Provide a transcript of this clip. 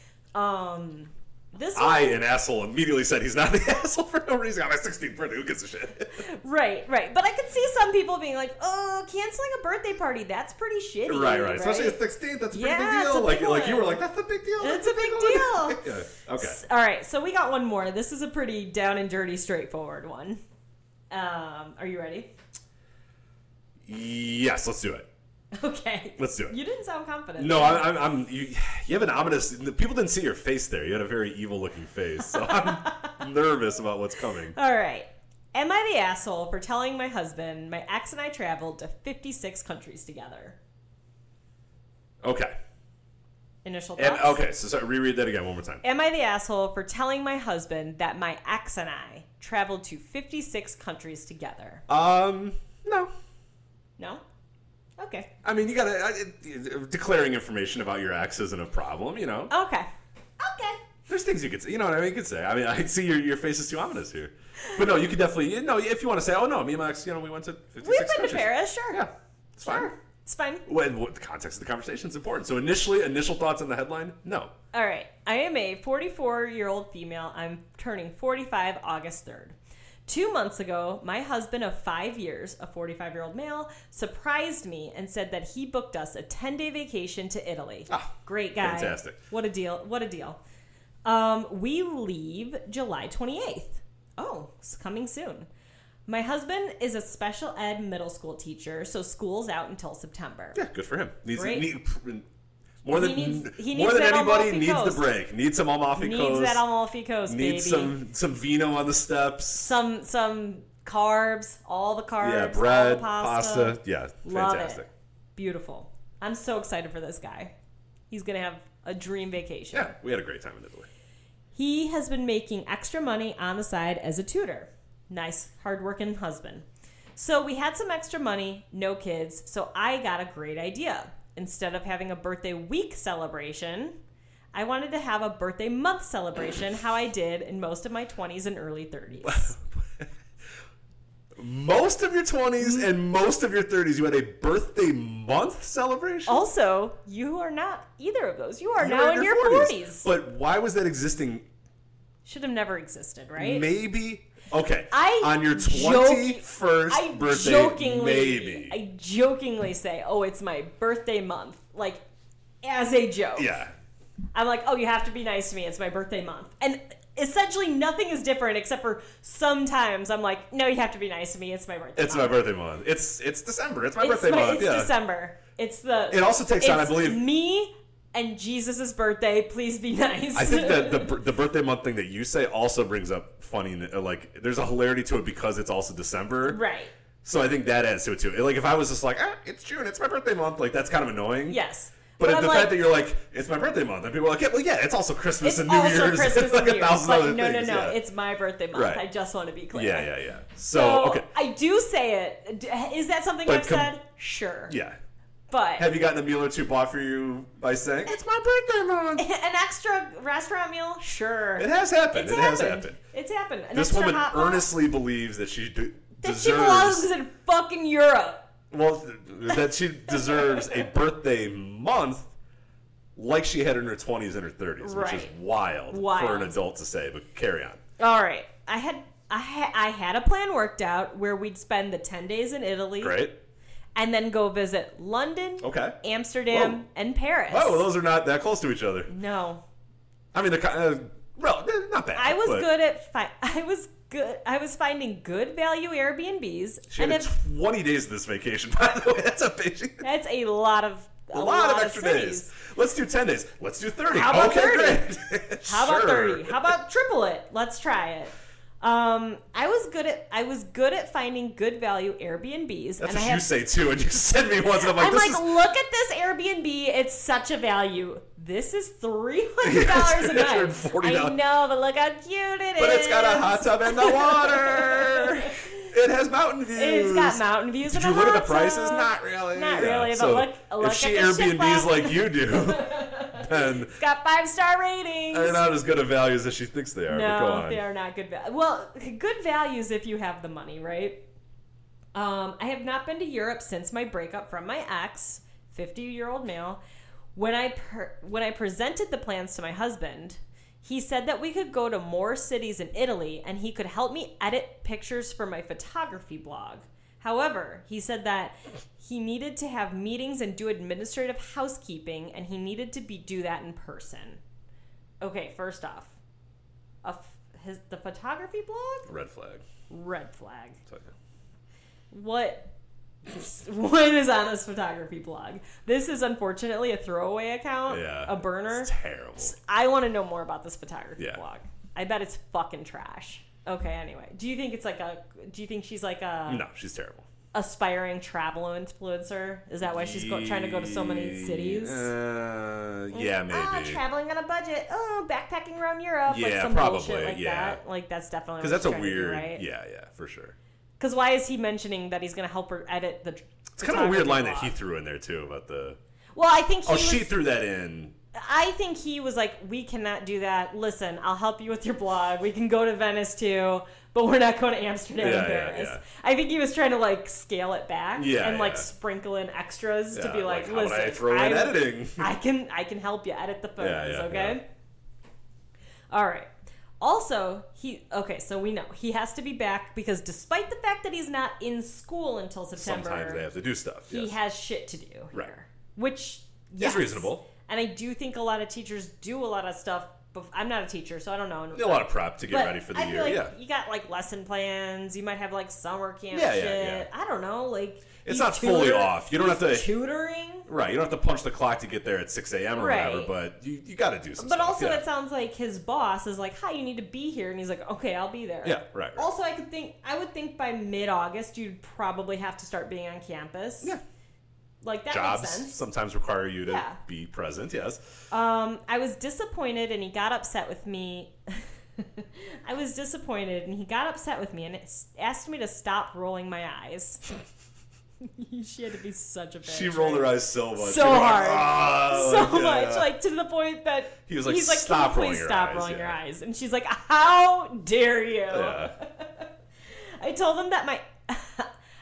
Um, this one, I, an asshole, immediately said he's not the asshole for no reason. I'm a 16th birthday. Who gives a shit? right, right, but I could see some people being like, oh, canceling a birthday party, that's pretty shitty, right, right, Especially at 16th. That's a pretty Yeah, big it's a deal. like, big like you one. were like, that's a big deal. It's that's a big one." yeah. Okay. S- All right, so we got one more. This is a pretty down and dirty, straightforward one. Um, are you ready? Yes, let's do it. Okay, Let's do it. You didn't sound confident. No, I, I'm. I'm you, you have an ominous. the People didn't see your face there. You had a very evil-looking face, so I'm nervous about what's coming. All right. Am I the asshole for telling my husband my ex and I traveled to 56 countries together? Okay. Initial And, thoughts. okay. So sorry, reread that again one more time. Am I the asshole for telling my husband that my ex and I traveled to 56 countries together? Um. No. No? Okay. I mean, you gotta I, it- declaring information about your ex isn't a problem. You know, Okay. Okay. there's things you could say. You know what I mean? You could say. I mean, I see your your face is too ominous here, but no, you could definitely. You know, if you want to say, oh no, me and my ex, you know, we went to 56 We've been to countries. Paris, sure. Yeah, it's fine. Sure. It's fine. When, what, the context of the conversation is important. So initially, initial thoughts on the headline? No. All right. I am a 44 year old female. I'm turning 45 August 3rd. Two months ago, my husband of five years, a 45 year old male, surprised me and said that he booked us a 10 day vacation to Italy. Ah, Great guy. fantastic. What a deal. What a deal. Um, we leave July 28th. Oh, it's coming soon. My husband is a special ed middle school teacher, so school's out until September. Yeah, good for him. Needs, Great. need- pr- more than He needs- he more needs than that anybody Amalfi needs Coast. the break. Needs some Amalfi Needs Coast. that Amalfi Coast, baby. needs some some vino on the steps. some some carbs, all the carbs, Yeah, all the bread, pasta. pasta. Yeah, Love fantastic. it. Beautiful. I'm so excited for this guy. He's gonna have a dream vacation. Yeah, we had a great time in Italy. He has been making extra money on the side as a tutor. Nice, hardworking husband. So we had some extra money, no kids, so I got a great idea. Instead of having a birthday week celebration, I wanted to have a birthday month celebration, how I did in most of my 20s and early 30s. Most of your twenties and most of your thirties, you had a birthday month celebration. Also, you are not either of those. You are You were Oh, now in your 40s. But why was that existing? Should have never existed, right? Maybe okay. I on your joke- twenty-first I birthday, jokingly, maybe. I jokingly say, "Oh, it's my birthday month," like as a joke. yeah, I'm like, "Oh, you have to be nice to me. It's my birthday month," and essentially nothing is different except for sometimes I'm like, "No, you have to be nice to me. It's my birthday. it's my month. birthday month. It's it's December. It's my It's birthday my- month. It's yeah. December. It's the. It also takes on, I it's believe- me and Jesus's birthday. Please be nice. I think that the bir- the birthday month thing that you say also brings up funny uh, like there's a hilarity to it because it's also December. right. So I think that adds to it too. Like if I was just like, ah, it's June, it's my birthday month, like that's kind of annoying. Yes. But But the I'm like- fact that you're like, it's my birthday month, and people are like, yeah, well, yeah, it's also Christmas It's and New also Year's. Christmas it's like and New a Year's. thousand but other no, things. no, no. yeah. It's my birthday month. Right. I just want to be clear. yeah, yeah, yeah. So, So okay, I do say it. D- Is that something But I've com- said? Sure. yeah. But Have you gotten a meal or two bought for you by saying it's my birthday month? an extra restaurant meal? Sure. It has happened. It's it happened. has happened. It's happened. An This extra woman hot pot earnestly believes that she de- that she deserves belongs in fucking Europe. well th- that she deserves a birthday month like she had in her 20s and her 30s, which is Right. wild, for Wild. an adult to say. But carry on. All right. I had I ha- I had a plan worked out where we'd spend the 10 days in Italy Great. and then go visit London, Okay. Amsterdam, Whoa. and Paris. Oh, well, those are not that close to each other. no. I mean, they're kind of well, they're not bad. I was but good at fi- I was good I was finding good value Airbnbs She and had if 20 days of this vacation, by the way. That's a big, that's a lot of a lot, of extra cities. days. Let's do 10 days. Let's do 30. How about okay, 30? great. How about Sure. 30? How about triple it? Let's try it. Um, I was good at I was good at finding good value Airbnbs That's and I what have you say too, and you send me once, and I'm like, I'm like, this is look at this Airbnb. It's such a value. This is three hundred dollars a Yeah, night. it's I $340. know, but look how cute it is. But it's got a hot tub and the water. it has mountain views. It's got mountain views. Did and a you look at the hot prices? tub. Not really. Not really, but so look- look if she at the ship Airbnbs lab. like you do, then It's got five star ratings. they're not as good of values as she thinks they are. but go No, on. they are not good value. Well, good values if you have the money, right? Um, I have not been to Europe since my breakup from my ex, fifty-year-old male. When I per- when I presented the plans to my husband, he said that we could go to more cities in Italy, and he could help me edit pictures for my photography blog. However, he said that he needed to have meetings and do administrative housekeeping, and he needed to be do that in person. Okay, first off, a f- his the photography blog Red flag. red flag It's like- what what is on this photography blog this is unfortunately a throwaway account Yeah. a burner It's terrible. i want to know more about this photography Yeah. blog i bet it's fucking trash okay anyway do you think it's like a do you think she's like a No, she's terrible. aspiring travel influencer is that why she's go, trying to go to so many cities Uh, yeah, Oh, maybe. traveling on a budget. Oh, backpacking around Europe. like Yeah, some probably, Bullshit like yeah. that. Like that's definitely Because what that's a she's trying to do, right? weird. Yeah, yeah, for sure. Because why is he mentioning that he's going to help her edit the? It's kind of a weird line that he threw in there too about the. Well, I think he. Oh, was, she threw that in. I think he was like, "We cannot do that. Listen, I'll help you with your blog. We can go to Venice too, but we're not going to Amsterdam Yeah, and yeah, Paris." yeah. I think he was trying to like scale it back Yeah, and like yeah. sprinkle in extras to Yeah, be like, how would "Listen, I throw in editing. I can I can help you edit the photos, yeah, okay? All right. Also, he okay, so we know he has to be back because despite the fact that he's not in school until September, Sometimes they have to do stuff. he yes. has shit to do here, Right. which yes. reasonable. And I do think a lot of teachers do a lot of stuff. Bef- I'm not a teacher, so I don't know. a lot of prep to get But ready for the I feel year. like yeah, you got like lesson plans. You might have like summer camp Yeah, yeah, shit. yeah. I don't know. Like It's he's not fully off. You don't he's have to- tutoring. right. You don't have to punch the clock to get there at six a.m. or Right. whatever, but you, you got to do some. But stuff, also, yeah. it sounds like his boss is like, "Hi, you need to be here," and he's like, "Okay, I'll be there." Yeah, right, right. Also, I could think I would think by mid-August you'd probably have to start being on campus. Yeah. like that jobs makes sense. sometimes require you to Yeah. be present. Yes, Um, I was disappointed, and he got upset with me. I was disappointed, and he got upset with me, and s- asked me to stop rolling my eyes. she had to be such a bitch. she rolled her eyes so much, So She was like, hard. "Ah, so yeah." much, like to the point that He was like, he's like, "Can "Stop you please rolling your stop eyes," rolling your yeah. eyes, and she's like, how dare you? Yeah. I told him that my,